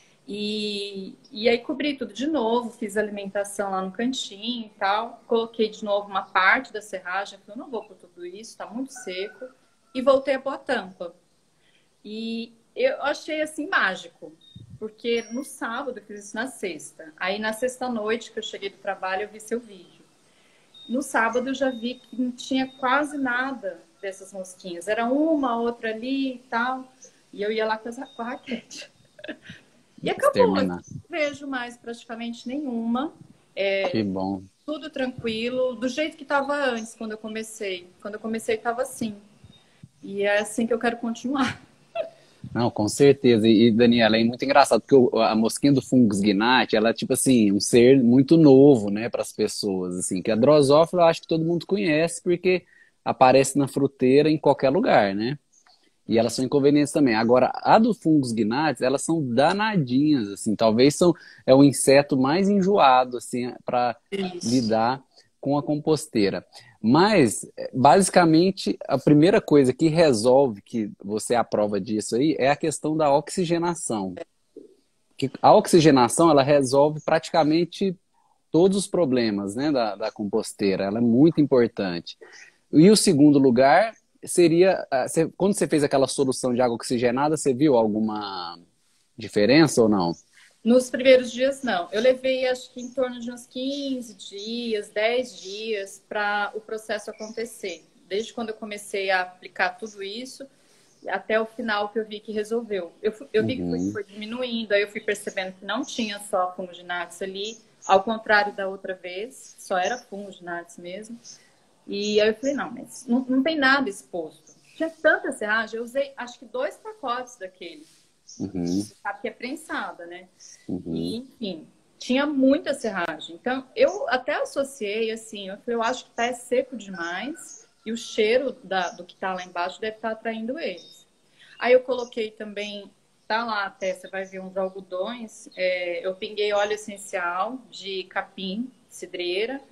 E, e aí cobri tudo de novo, fiz alimentação lá no cantinho e tal, coloquei de novo uma parte da serragem, falei, não vou por tudo isso, está muito seco, e voltei a pôr a tampa. E eu achei assim mágico, porque no sábado eu fiz isso na sexta. Aí na sexta noite que eu cheguei do trabalho eu vi seu vídeo. No sábado eu já vi que não tinha quase nada dessas mosquinhas. Era uma, outra ali e tal. E eu ia lá com a raquete. E acabou. Não vejo mais praticamente nenhuma. É, que bom. Tudo tranquilo, do jeito que estava antes, quando eu comecei. Quando eu comecei, estava assim. E é assim que eu quero continuar. Não, com certeza. E, Daniela, é muito engraçado, porque a mosquinha do fungus gnat, ela é tipo assim, um ser muito novo, né, para as pessoas, assim, que a drosófila eu acho que todo mundo conhece, porque aparece na fruteira em qualquer lugar, né? E elas são inconvenientes também. Agora, a do fungus gnats, elas são danadinhas, assim, talvez são é o inseto mais enjoado assim para lidar com a composteira. Mas, basicamente, a primeira coisa que resolve, que você aprova disso aí, é a questão da oxigenação. Que a oxigenação, ela resolve praticamente todos os problemas né, da, da composteira. Ela é muito importante. E o segundo lugar seria, ah, quando você fez aquela solução de água oxigenada, você viu alguma diferença ou não? Nos primeiros dias, não. Eu levei, acho que em torno de uns 15 dias, 10 dias para o processo acontecer. Desde quando eu comecei a aplicar tudo isso até o final que eu vi que resolveu. Eu, eu vi uhum. que foi, uhum. foi, diminuindo, aí eu fui percebendo que não tinha só fungo de Nax ali, ao contrário da outra vez, só era fungo de Nax mesmo. E aí eu falei, não, mas não, não tem nada exposto. Tinha tanta serragem, eu usei acho que dois pacotes daquele. Uhum. Sabe que é prensada, né? Uhum. E, enfim, tinha muita serragem. Então, eu até associei assim, eu falei, eu acho que tá seco demais e o cheiro da, do que tá lá embaixo deve estar tá atraindo eles. Aí eu coloquei também, tá lá até, você vai ver uns algodões, é, eu pinguei óleo essencial de capim, cidreira,